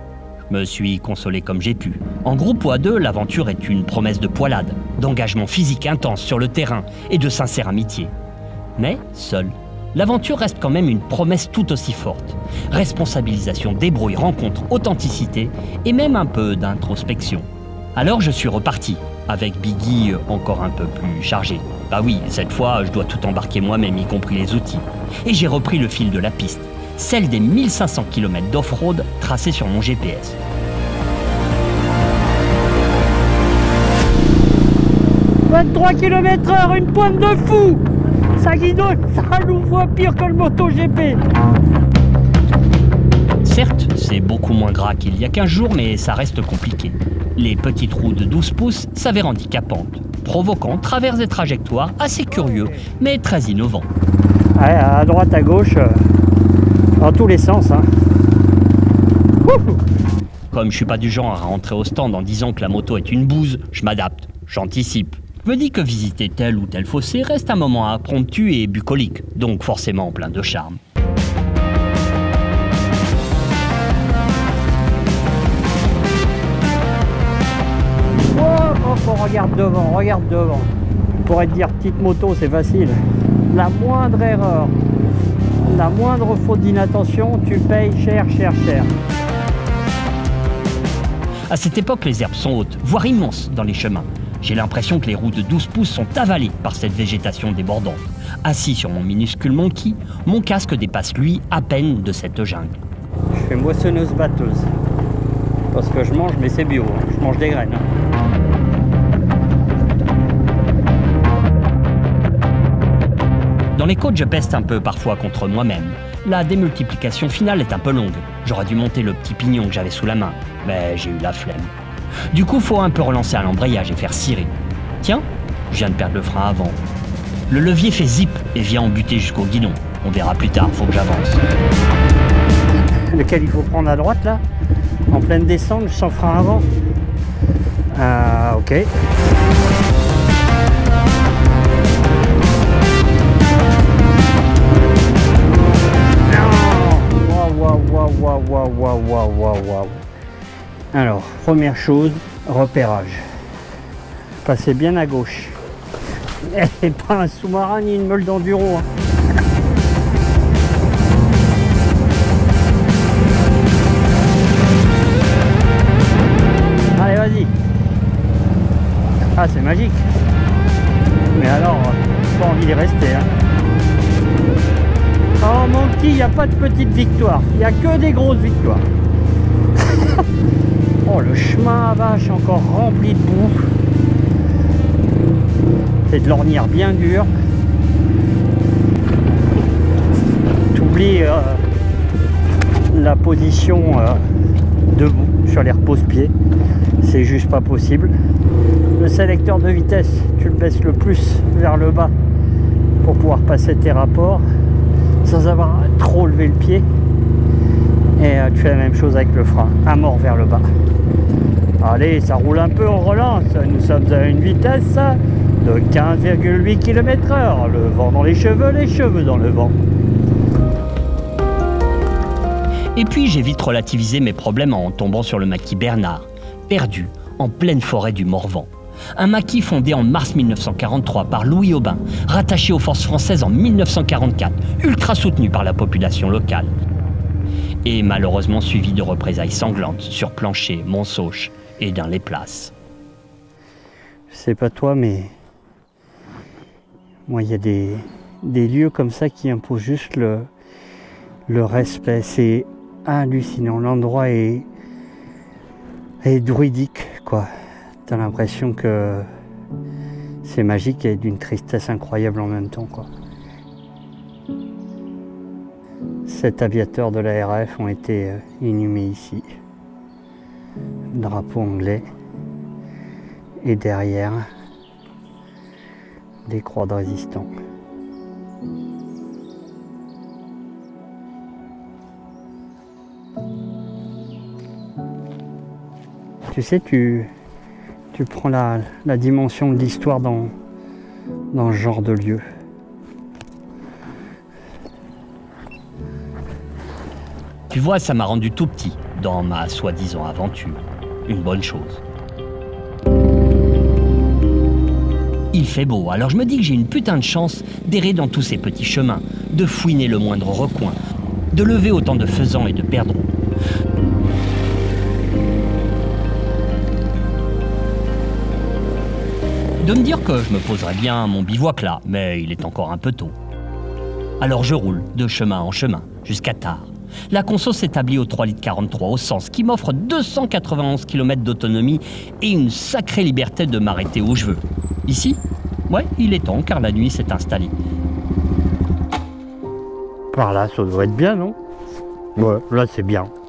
Je me suis consolé comme j'ai pu. En groupe ou à deux, l'aventure est une promesse de poilade, d'engagement physique intense sur le terrain et de sincère amitié. Mais seul, l'aventure reste quand même une promesse tout aussi forte. Responsabilisation, débrouille, rencontre, authenticité et même un peu d'introspection. Alors je suis reparti, avec Biggie encore un peu plus chargé. Bah oui, cette fois, je dois tout embarquer moi-même, y compris les outils. Et j'ai repris le fil de la piste, celle des 1500 km d'off-road tracés sur mon GPS. « 23 km heure, une pointe de fou Ça guidonne, ça nous voit pire que le MotoGP Certes, c'est beaucoup moins gras qu'il y a 15 jours, mais ça reste compliqué. Les petites roues de 12 pouces s'avèrent handicapantes, provoquant travers et trajectoires assez curieux, mais très innovants. Ouais, à droite, à gauche, euh, dans tous les sens. Hein. Comme je suis pas du genre à rentrer au stand en disant que la moto est une bouse, je m'adapte, j'anticipe. Je me dis que visiter tel ou tel fossé reste un moment impromptu et bucolique, donc forcément plein de charme. Oh, oh, regarde devant, regarde devant. On pourrait te dire petite moto, c'est facile. La moindre erreur, la moindre faute d'inattention, tu payes cher, cher, cher. À cette époque, les herbes sont hautes, voire immenses dans les chemins. J'ai l'impression que les roues de 12 pouces sont avalées par cette végétation débordante. Assis sur mon minuscule monkey, mon casque dépasse lui à peine de cette jungle. Je fais moissonneuse batteuse. Parce que je mange, mais c'est bio, hein. je mange des graines. hein. Dans les côtes, je peste un peu parfois contre moi-même. La démultiplication finale est un peu longue. J'aurais dû monter le petit pignon que j'avais sous la main, mais j'ai eu la flemme. Du coup, faut un peu relancer à l'embrayage et faire cirer. Tiens, je viens de perdre le frein avant. Le levier fait zip et vient en buter jusqu'au guidon. On verra plus tard, faut que j'avance. Lequel il faut prendre à droite là? En pleine descente, sans frein avant Ah, ok. Alors, première chose, repérage. Passez bien à gauche. Et pas un sous-marin ni une meule d'enduro. hein. Allez, vas-y. Ah, c'est magique. Mais alors, pas envie d'y rester. Hein. Oh, mon petit, il n'y a pas de petite victoire. Il n'y a que des grosses victoires. oh, le chemin à vache encore rempli de boue. C'est de l'ornière bien dure. T'oublies euh, la position euh, debout sur les repose-pieds. C'est juste pas possible. Le sélecteur de vitesse, tu le baisses le plus vers le bas pour pouvoir passer tes rapports sans avoir trop levé le pied. Et euh, tu fais la même chose avec le frein, à mort vers le bas. Allez, ça roule un peu, on relance. Nous sommes à une vitesse de 15,8 km/h. Le vent dans les cheveux, les cheveux dans le vent. Et puis j'ai vite relativisé mes problèmes en tombant sur le maquis Bernard, perdu en pleine forêt du Morvan. Un maquis fondé en mars 1943 par Louis Aubin, rattaché aux forces françaises en 1944, ultra soutenu par la population locale. Et malheureusement suivi de représailles sanglantes sur Plancher, Montsauche et dans les places. Je sais pas toi, mais moi, il y a des, des lieux comme ça qui imposent juste le, le respect. C'est hallucinant. L'endroit est, est druidique, quoi. L'impression que c'est magique et d'une tristesse incroyable en même temps, quoi. Sept aviateurs de la RAF ont été euh, inhumés ici. Drapeau anglais. Et derrière, des croix de résistants. Tu sais, tu, tu prends la, dimension de l'histoire dans, dans ce genre de lieu. Tu vois, ça m'a rendu tout petit dans ma soi-disant aventure. Une bonne chose. Il fait beau, alors je me dis que j'ai une putain de chance d'errer dans tous ces petits chemins, de fouiner le moindre recoin, de lever autant de faisans et de perdreaux. De me dire que je me poserais bien mon bivouac là, mais il est encore un peu tôt. Alors je roule de chemin en chemin, jusqu'à tard. La conso s'établit au 3 litres 43 au sens, qui m'offre 291 km d'autonomie et une sacrée liberté de m'arrêter où je veux. Ici? Ouais, il est temps car la nuit s'est installée. Par là, ça doit être bien, non? Ouais, là c'est bien.